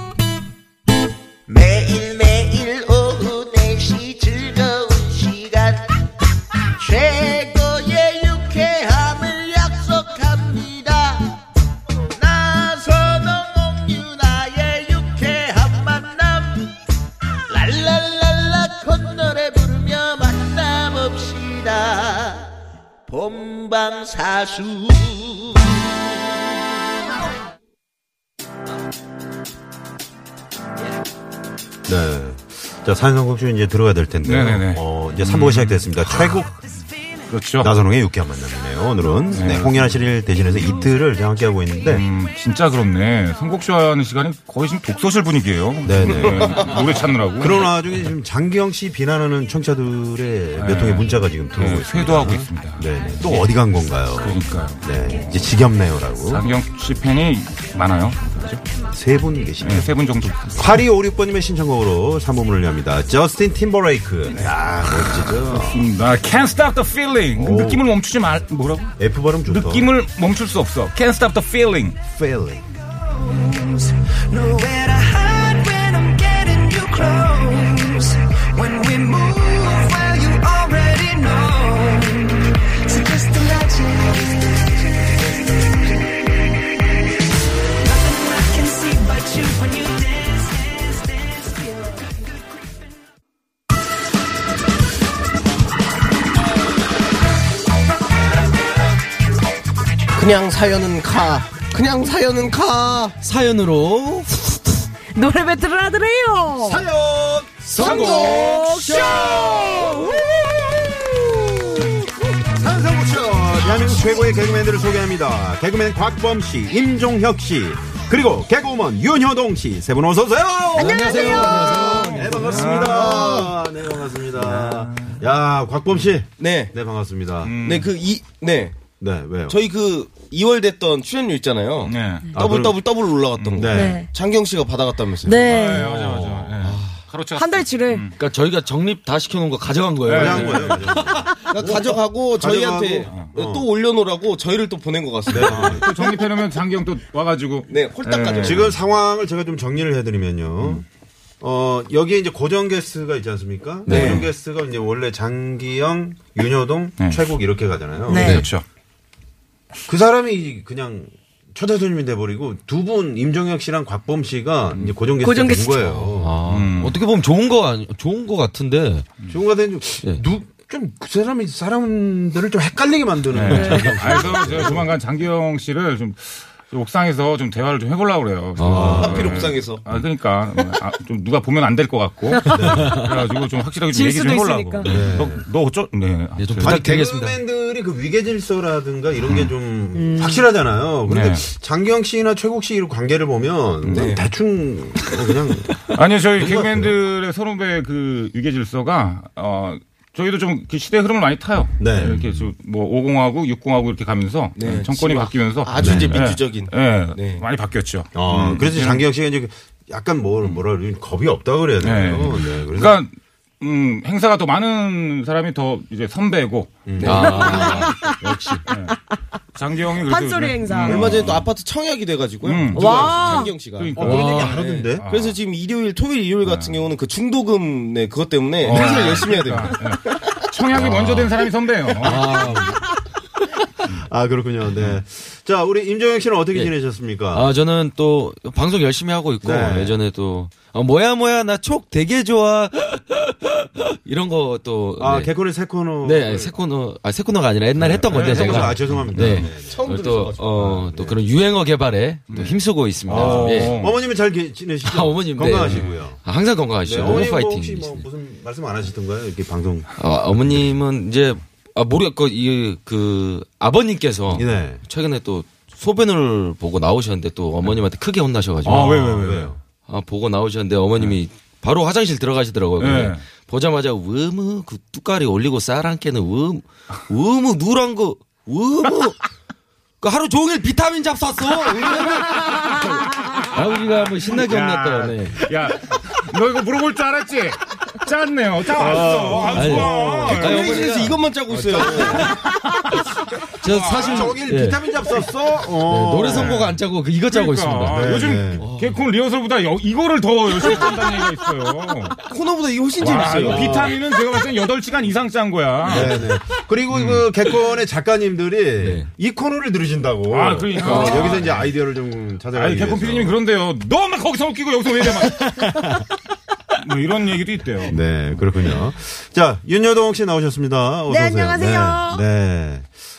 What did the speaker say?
매일매일 오후 4시 즐거운 시간 최고의 유쾌함을 약속합니다 나선홍 옥유나의 유쾌한 만남 랄랄랄라 콧노래 부르며 만남없시다 본방사수 네. 자, 산성국 씨 이제 들어가야 될 텐데. 네네네. 음. 어, 이제 3부가 시작됐습니다. 최고 그렇죠. 나선홍의 유쾌한 만남이네요, 오늘은. 네. 홍연아 씨를 대신해서 이틀을 제가 함께하고 있는데. 음, 진짜 그렇네. 선곡쇼 하는 시간이 거의 지금 독서실 분위기예요. 네네. 노래 찾느라고. 그런 와중에 지금 장기영 씨 비난하는 청자들의 몇 통의 문자가 지금 들어오고 네, 있습니다. 쇄도하고 있습니다. 예. 네네. 또 어디 간 건가요? 그러니까요. 네. 이제 지겹네요라고. 장경 씨 팬이 많아요. 세 분 계시네요. 네, 세분 정도. 8256번님의 신청곡으로 3부문을 엽니다. 저스틴 팀버레이크. 네. 야 멋지죠? 음, 나 can't stop the feeling. 그 느낌을 멈추지 말. 뭐라고? F 발음 좋다. 느낌을 멈출 수 없어. can't stop the feeling. failing. Nowhere to hide when I'm getting you close. When we move, well, you already know. So just imagine. Nothing I can see but you when you dance, dance, dance. feel good, good, creeping. 그냥 사연은 가. 그냥 사연은 가. 사연으로 노래 배틀을 하더래요. 사연 선곡쇼 산성곡쇼 대한민국 최고의 개그맨들을 소개합니다 개그맨 곽범씨 임종혁씨 그리고 개그우먼 윤효동씨 세 분 어서오세요 안녕하세요 네 반갑습니다 네 반갑습니다 야 곽범씨 네. 네 반갑습니다 음. 네, 그 이 네. 네 왜요 저희 그 2월 됐던 출연료 있잖아요. 네. 더블 더블 더블 올라갔던 거. 네. 네. 장경 씨가 받아갔다면서요. 네. 맞아 맞아. 네. 가로채. 한 달치를 그러니까 저희가 정립 다 시켜놓은 거 가져간 거예요. 그냥 한 거예요 그냥. 그러니까 가져가고 저희한테 가져가고, 어. 또 올려놓으라고 저희를 또 보낸 것 네, 또 같습니다. 그 정립해놓으면 장경 또 와가지고. 네, 홀딱 네. 가져. 지금 상황을 제가 좀 정리를 해드리면요. 어, 여기에 이제 고정 게스트가 있지 않습니까? 네. 고정 게스트가 이제 원래 장기영, 윤여동, 네. 최국 이렇게 가잖아요. 네. 그렇죠. 그 사람이 그냥 초대 손님이 돼버리고 두 분 임종혁 씨랑 곽범 씨가 이제 고정 게스트가 고정 된 게스트. 거예요. 아, 어떻게 보면 좋은 거 아니, 좋은 거 같은데. 지금 같은 예. 좀그 사람이 사람들을 좀 헷갈리게 만드는 네. 거죠. 그래서 제가 조만간 장기영 씨를 좀, 좀 옥상에서 좀 대화를 좀 해보려고 그래요. 아, 하필 옥상에서. 아, 그러니까. 아, 좀 누가 보면 안 될 것 같고. 그래가지고 좀 확실하게 좀 네. 질 얘기 좀 수도 해보려고. 있으니까. 네. 너, 너 어쩌, 네. 예, 저- 좀 부탁- 아니 부탁드리겠습니다. 개그맨들이 그 위계 질서라든가 이런 게 좀 확실하잖아요. 그런데 네. 장기영 씨나 최국 씨 관계를 보면 대충 뭐 그냥 아니요, 저희 개그맨들의 서른배 그 유계질서가, 어, 저희도 좀그 시대 흐름을 많이 타요. 네. 이렇게 좀 뭐 50하고 60하고 이렇게 가면서 네, 정권이 지금 바뀌면서 아주 이제 민주적인. 예, 네. 많이 바뀌었죠. 아, 어, 그래서 장기혁 씨가 이제 약간 뭘 뭐라 그래 겁이 없다 그래야 되나요? 네. 네. 그래서 그러니까 음, 행사가 더 많은 사람이 더 이제 선배고 네. 아, 역시. 장기영이 그래도 판소리 요즘에- 행사. 얼마 전에 또 아파트 청약이 돼가지고요. 음. 와. 장경 씨가. 그러니까. 어, 그런 얘기 와, 안 하던데. 아. 그래서 지금 일요일, 토요일, 일요일 같은 경우는 그 중도금 네 그것 때문에 어. 행사를 열심히 해야 됩니다. 아, 예. 청약이 먼저 된 사람이 선배예요. 아 그렇군요. 네. 자 우리 임정혁 씨는 어떻게 지내셨습니까? 아, 저는 또 방송 열심히 하고 있고 네. 예전에 또 아, 뭐야 뭐야 나 촉 되게 좋아 이런 거 또. 아, 네. 개콘의 새 코너. 네, 아니, 세 코너, 아, 세 코너가 아니라 옛날 에 했던 건데, 새 코너. 제가. 아 죄송합니다. 네. 네. 또, 어, 또 그런 유행어 개발에 또 힘쓰고 아, 있습니다. 어. 예. 어머님은 잘 게- 지내시죠? 아, 어머님, 네. 건강하시고요. 아, 항상 건강하시죠. 너무 어머님 뭐 파이팅. 혹시 뭐 무슨 말씀 안 하시던가요? 이렇게 방송. 어, 어머님은 이제, 아, 모르겠고, 이, 그, 아버님께서. 네. 최근에 또 소변을 보고 나오셨는데 또 어머님한테 크게 혼나셔가지고 아, 왜, 왜, 왜, 왜요? 아, 보고 나오셨는데 어머님이 바로 화장실 들어가시더라고요. 근데 네. 보자마자 으무 그 뚜까리 올리고 쌀한께는 으무 으무 누런 거 으무 그 하루 종일 비타민 잡쌌어. 아버지가 뭐 신나게 혼났더라. 네. 야, 너 이거 물어볼 줄 알았지? 짰네요. 짜왔어. 아, 좋아. 아니, 회의실에서 이것만 짜고 있어요. 저 아, 사실 종일 예. 비타민 잡 썼어? 네, 어. 노래 선곡 안 짜고 그 이거 짜고 있습니다. 네, 그러니까. 요즘 개콘 리허설보다 여- 이거를 더 열심히 짠다는 얘기가 있어요. 코너보다 이게 훨씬 와, 재밌어요. 이거 비타민은 제가 봤을 땐 8시간 이상 짠 거야. 네네. 그리고 그 개콘의 작가님들이 음. 네. 이 코너를 들으신다고. 아, 그러니까. 어, 여기서 이제 아이디어를 좀 찾아가기 아니, 개콘 위해서. PD님 그런데요. 너만 거기서 웃기고 여기서 왜 이래, 막. 뭐 이런 얘기도 있대요. 네, 그렇군요. 자, 윤여동 씨 나오셨습니다. 어서 네, 오세요. 안녕하세요. 네. 네.